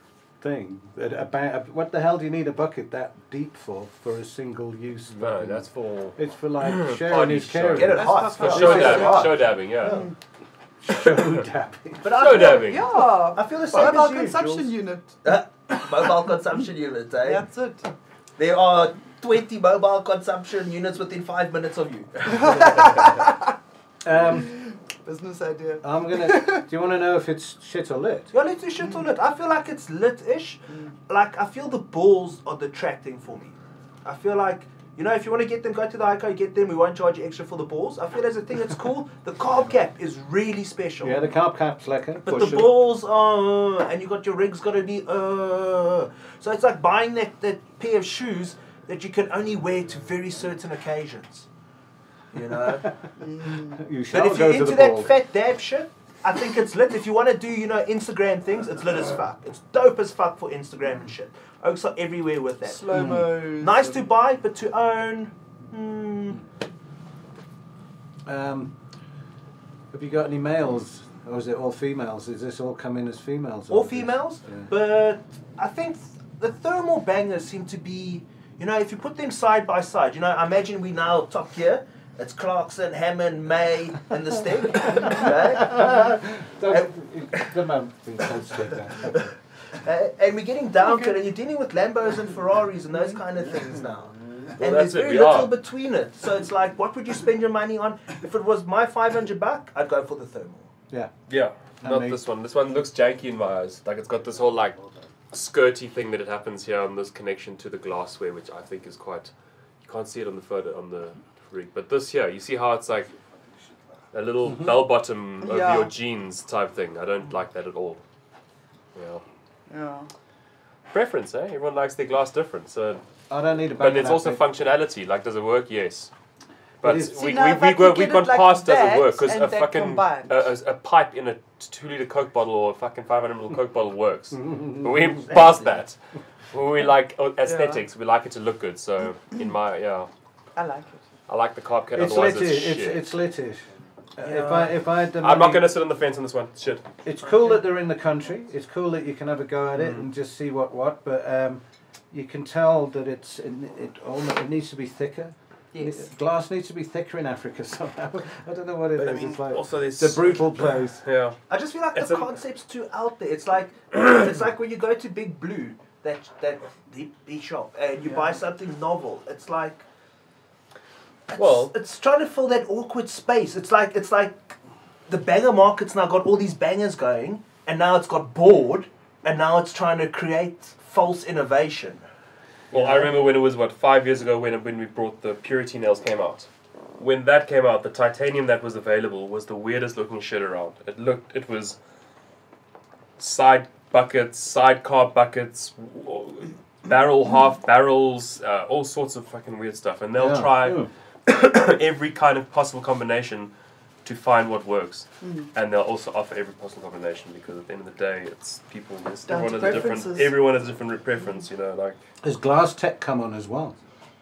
thing. That about, what the hell do you need a bucket that deep for, for a single use? No, that's for. It's for like sharing Party is show. caring. Get it That's hot. not For Oh, show yeah. dabbing, Hot. show dabbing, yeah. Show dabbing. But Show dabbing. Yeah. I feel the same Mobile as you, consumption Jules. unit. mobile consumption units, eh? That's it. There are 20 mobile consumption units within five minutes of you. Um, Business idea. I'm gonna. do you want to know if it's shit or lit? You're little shit on it. I feel like it's lit ish. Like, I feel the balls are detracting for me. I feel like, you know, if you want to get them, go to the ICO, get them. We won't charge you extra for the balls. I feel as a thing, it's cool. The carb cap is really special. Yeah, the carb cap's lekker. But for the sure. balls are, and you got your rigs got to be, uh. So it's like buying that, that pair of shoes that you can only wear to very certain occasions. You know? you shall but if go you're to into the that ball. fat dab shit, I think it's lit. If you want to do, you know, Instagram things, it's lit as fuck. It's dope as fuck for Instagram and shit. Oaks are everywhere with that. Slow mo. Nice to buy, but to own. Hmm. Um, have you got any males, or is it all females? Is this all come in as females? all or is- females, Yeah. but I think the thermal bangers seem to be, you know, if you put them side by side, you know, I imagine we now top here. It's Clarkson, Hammond, May, and the Stig. okay? Don't- Don't mind being sensitive there. Uh, and we're getting down to it, and you're dealing with Lambos and Ferraris and those kind of things now. and that's there's it, very we little are. between it. So it's like, what would you spend your money on? If it was my 500 buck, I'd go for the thermal. Yeah. Yeah, And not they- this one. This one looks janky in my eyes. Like it's got this whole like skirty thing that it happens here on this connection to the glassware, which I think is quite. You can't see it on the photo on the rig, but this here, you see how it's like a little bell bottom over Yeah. your jeans type thing. I don't like that at all. Yeah. Yeah. Preference, eh? Everyone likes their glass different. So, I don't need a but bacon it's also outfit. functionality. Like, does it work? Yes. But is- we, See, now we, if I we, could go, we get gone it like past doesn't that work because and a that fucking a, combined. a, a pipe in a two liter Coke bottle or a fucking 500 ml Coke bottle works. but we ain't past that. We like oh, aesthetics. We like it to look good. So in my yeah, I like it. I like the carb cat. It's otherwise litish. it's shit. It's, it's litish. Uh, If I if I had the I'm not money- gonna sit on the fence on this one. Shit. It's cool that they're in the country. It's cool that you can have a go at it and just see what what. But um, you can tell that it's it, it almost it needs to be thicker. Yes. Glass needs to be thicker in Africa somehow. I don't know what it is. But I mean, it's like also there's- it's a brutal place. Yeah. I just feel like It's the a- concept's too out there. It's like it's like when you go to Big Blue, that that deep deep shop, and you buy something novel. It's like it's, Well- it's trying to fill that awkward space. It's like it's like the banger market's now got all these bangers going, and now it's got bored, and now it's trying to create false innovation. Well, I remember when it was what five years ago when when we brought the purity nails came out. When that came out, the titanium that was available was the weirdest looking shit around. It looked it was side buckets, sidecar buckets, w- barrel half barrels, uh, all sorts of fucking weird stuff, and they'll Yeah. try Mm. every kind of possible combination to find what works, Mm. and they'll also offer every possible combination because at the end of the day, it's people. It's, Down everyone to has a different. preferences. Everyone has a different preference, you know, like. Has glass tech come on as well?